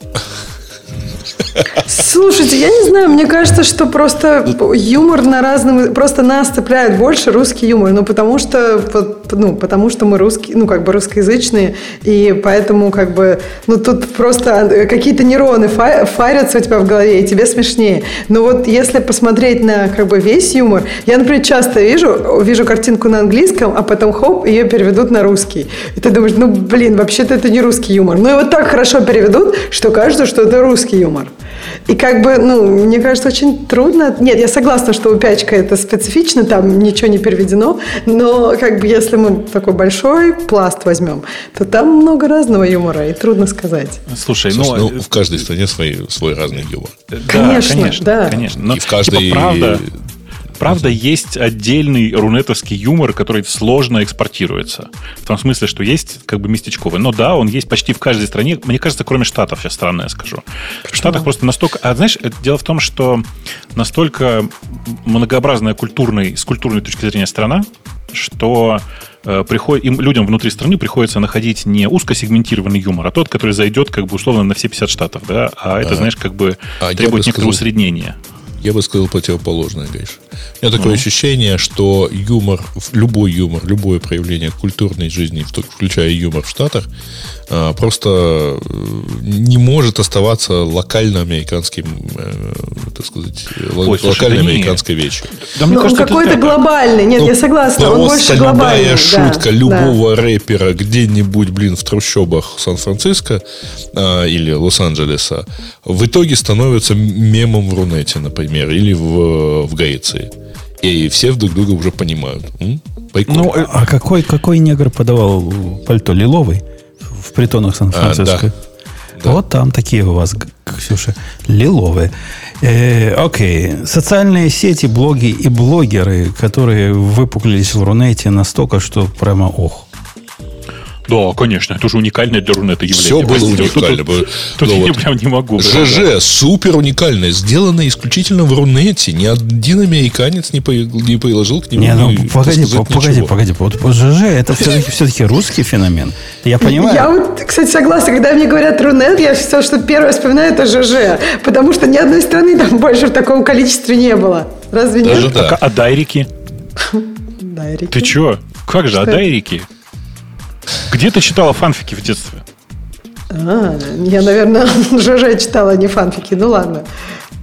Слушайте, я не знаю, мне кажется, что просто юмор на разном... Просто нас цепляет больше русский юмор, ну, потому что, ну, потому что мы русские, ну, как бы русскоязычные, и поэтому, как бы, ну, тут просто какие-то нейроны фарятся у тебя в голове, и тебе смешнее. Но вот если посмотреть на, как бы, весь юмор, я, например, часто вижу, вижу картинку на английском, а потом, хоп, ее переведут на русский. И ты думаешь, ну, блин, вообще-то это не русский юмор. Ну, и вот так хорошо переведут, что кажется, что это русский юмор. И как бы, ну, мне кажется, очень трудно. Нет, я согласна, что у Пячка это специфично, там ничего не переведено, но как бы если мы такой большой пласт возьмем, то там много разного юмора, и трудно сказать. Слушай, Слушай ну, ну в каждой стране свой, свой разный юмор. Да, конечно, конечно, да. конечно. Но, и в каждой... Типа, правда, Правда, есть отдельный рунетовский юмор, который сложно экспортируется. В том смысле, что есть как бы местечковый. Но да, он есть почти в каждой стране. Мне кажется, кроме Штатов, сейчас странно я скажу. Почему? В Штатах просто настолько... А знаешь, дело в том, что настолько многообразная культурной, с культурной точки зрения страна, что э, приходит, им, людям внутри страны приходится находить не узкосегментированный юмор, а тот, который зайдет как бы условно на все 50 штатов, да, а это, а, знаешь, как бы а требует некоторого сказал, усреднения. Я бы сказал противоположное, Гриш. У меня такое mm ощущение, что юмор, любой юмор, любое проявление культурной жизни, включая юмор в Штатах, просто э, не может оставаться локально американским, э, так сказать, Ой, локально американской вещью. Да, мне ну, кажется, какой-то глобальный. Нет, ну, я согласна, он больше глобальный. любая шутка да, любого да. рэпера где-нибудь, блин, в трущобах Сан-Франциско а, или Лос-Анджелеса в итоге становится мемом в Рунете, например, или в, в Греции. И все друг друга уже понимают. М? Ну, а какой, какой негр подавал пальто? Лиловый? В притонах Сан-Франциско. А, да. Да. Вот там такие у вас, Ксюша, лиловые. Э, окей. Социальные сети, блоги и блогеры, которые выпуклились в Рунете настолько, что прямо ох. Да, конечно, это уже уникальное для Рунета явление. Все было уникально. Тут, тут, тут я прям не могу. ЖЖ супер уникальное, сделано исключительно в Рунете. Ни один американец не, по, не приложил к нему. Не, ну, погоди, погоди, погоди. Вот ЖЖ это все-таки, все-таки русский феномен. Я понимаю. Я вот, кстати, согласна. Когда мне говорят Рунет, я все, что первое вспоминаю, это ЖЖ. Потому что ни одной страны там больше в таком количестве не было. Разве Даже нет? Да. А, а дайрики? Дайрики? Ты чего? Как же, а дайрики? Где ты читала фанфики в детстве? А, я, наверное, ЖЖ читала, а не фанфики. Ну ладно.